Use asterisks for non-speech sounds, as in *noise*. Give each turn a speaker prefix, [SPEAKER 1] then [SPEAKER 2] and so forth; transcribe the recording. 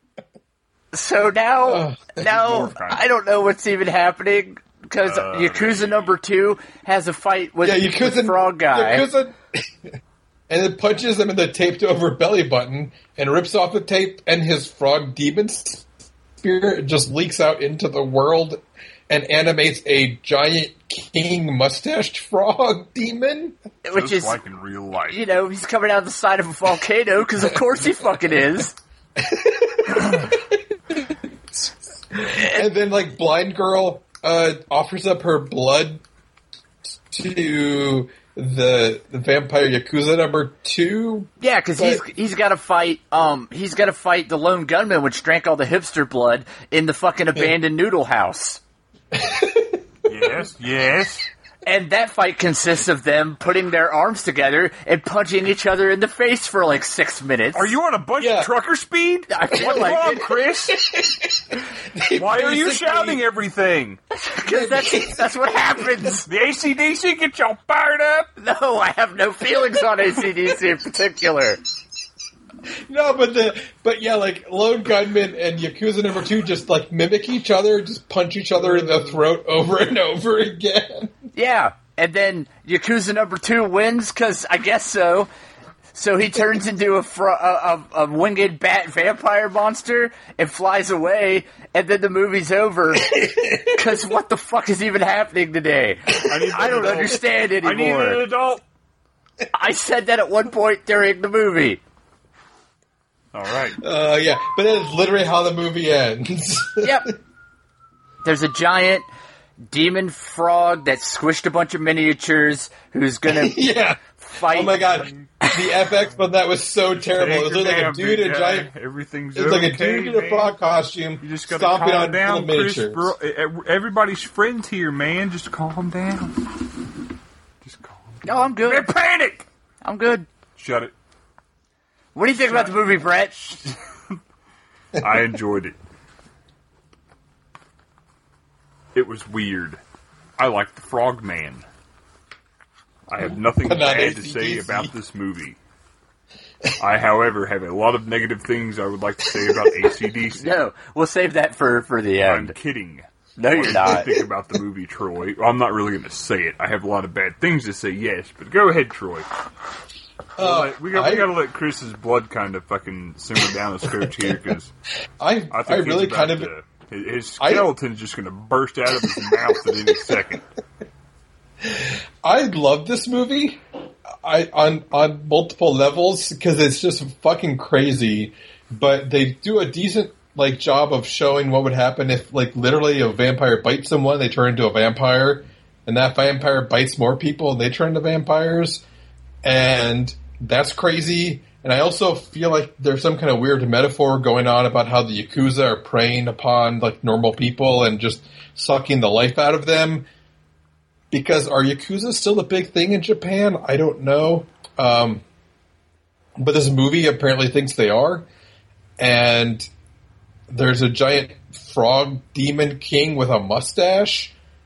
[SPEAKER 1] So now,
[SPEAKER 2] Oh,
[SPEAKER 1] now
[SPEAKER 3] more crime.
[SPEAKER 1] I don't know what's even happening because Yakuza number two has a fight with,
[SPEAKER 2] Uh, Yeah,
[SPEAKER 1] with
[SPEAKER 2] Yakuza
[SPEAKER 1] Frog Guy.
[SPEAKER 2] Yakuza, *laughs* and it punches him in the taped over belly button and rips off the tape, and his frog demon spirit just leaks out into the world and animates a giant king mustached *laughs* frog demon.
[SPEAKER 1] which
[SPEAKER 3] Just
[SPEAKER 1] is,
[SPEAKER 3] like in real life.
[SPEAKER 1] you know, he's coming out of the side of a volcano because of course he fucking
[SPEAKER 2] *laughs*
[SPEAKER 1] is.
[SPEAKER 2] And then, like blind girl, uh, offers up her blood to the, the vampire yakuza number two.
[SPEAKER 1] Yeah, because he's
[SPEAKER 2] But-
[SPEAKER 1] he's got to fight. Um, he's got to fight the lone gunman, which drank all the hipster blood in the fucking abandoned noodle house.
[SPEAKER 3] Yes, yes.
[SPEAKER 1] And that fight consists of them putting their arms together and punching each other in the face for like six minutes.
[SPEAKER 3] Are you on a bunch
[SPEAKER 2] Yeah.
[SPEAKER 3] of trucker speed?
[SPEAKER 1] *laughs* I feel
[SPEAKER 3] What's
[SPEAKER 1] like
[SPEAKER 3] wrong,
[SPEAKER 1] it.
[SPEAKER 3] Chris?
[SPEAKER 2] *laughs*
[SPEAKER 3] Why are you
[SPEAKER 2] Basically-
[SPEAKER 3] shouting everything?
[SPEAKER 1] *laughs* 'Cause that's that's what happens.
[SPEAKER 3] The ACDC get y'all fired up?
[SPEAKER 1] *laughs* No, I have no feelings on ACDC in particular.
[SPEAKER 2] No, but the but yeah, like Lone Gunman and Yakuza Number Two just like mimic each other, just punch each other in the throat over and over again.
[SPEAKER 1] Yeah, and then Yakuza number two wins because I guess so. So he turns into a, fro- a, a a winged bat vampire monster and flies away, and then the movie's over. Because what the fuck is even happening today?
[SPEAKER 3] I, need
[SPEAKER 1] I
[SPEAKER 3] an
[SPEAKER 1] don't
[SPEAKER 3] adult.
[SPEAKER 1] understand
[SPEAKER 3] I need an
[SPEAKER 1] anymore.
[SPEAKER 3] adult.
[SPEAKER 1] I said that at one point during the movie.
[SPEAKER 3] All right.
[SPEAKER 2] Uh, yeah, but that is literally how the movie ends. *laughs*
[SPEAKER 1] Yep. There's a giant demon frog that squished a bunch of miniatures who's gonna
[SPEAKER 2] yeah.
[SPEAKER 1] fight.
[SPEAKER 2] Oh my god, the FX on that was so terrible. It was
[SPEAKER 3] Take your
[SPEAKER 2] like a
[SPEAKER 3] damn
[SPEAKER 2] dude in
[SPEAKER 3] big
[SPEAKER 2] a giant.
[SPEAKER 3] guy. Everything's
[SPEAKER 2] It's like a
[SPEAKER 3] okay,
[SPEAKER 2] dude in a
[SPEAKER 3] man.
[SPEAKER 2] frog costume
[SPEAKER 3] You just gotta
[SPEAKER 2] stomping
[SPEAKER 3] calm
[SPEAKER 2] on
[SPEAKER 3] down,
[SPEAKER 2] little
[SPEAKER 3] Chris.
[SPEAKER 2] miniatures.
[SPEAKER 3] Bro, E- everybody's friends here, man. Just calm down. Just calm.
[SPEAKER 1] No, Oh, I'm good.
[SPEAKER 3] Down. Panic.
[SPEAKER 1] I'm good.
[SPEAKER 3] Shut it.
[SPEAKER 1] What do you think about the movie, Brett?
[SPEAKER 3] I enjoyed it. It was weird. I like the Frogman. I have nothing
[SPEAKER 2] But not
[SPEAKER 3] bad to say
[SPEAKER 2] AC/DC.
[SPEAKER 3] about this movie. I, however, have a lot of negative things I would like to say
[SPEAKER 1] *laughs*
[SPEAKER 3] about
[SPEAKER 1] *laughs*
[SPEAKER 3] ACDC.
[SPEAKER 1] No, we'll save that for for the
[SPEAKER 3] I'm
[SPEAKER 1] end.
[SPEAKER 3] kidding.
[SPEAKER 1] No,
[SPEAKER 3] What
[SPEAKER 1] you're
[SPEAKER 3] do
[SPEAKER 1] not.
[SPEAKER 3] *laughs* you think about the movie Troy? Well, I'm not really going to say it. I have a lot of bad things to say, yes, but go ahead, Troy.
[SPEAKER 2] Uh,
[SPEAKER 3] Like, we got
[SPEAKER 2] I,
[SPEAKER 3] we got to let Chris's blood kind of fucking simmer down his coach here because
[SPEAKER 2] I,
[SPEAKER 3] I
[SPEAKER 2] I
[SPEAKER 3] think he's
[SPEAKER 2] really
[SPEAKER 3] about
[SPEAKER 2] kind of
[SPEAKER 3] to- his- his
[SPEAKER 2] I-
[SPEAKER 3] skeleton's just going to burst out of his mouth at any
[SPEAKER 2] *laughs*
[SPEAKER 3] second.
[SPEAKER 2] I love this movie. I on on multiple levels because it's just fucking crazy. But they do a decent like job of showing what would happen if like literally a vampire bites someone, they turn into a vampire, and that vampire bites more people and they turn into vampires, and that's crazy. And I also feel like there's some kind of weird metaphor going on about how the yakuza are preying upon like normal people and just sucking the life out of them because are yakuza still a big thing in Japan? I don't know, um, but this movie apparently thinks they are, and there's a giant frog demon king with a mustache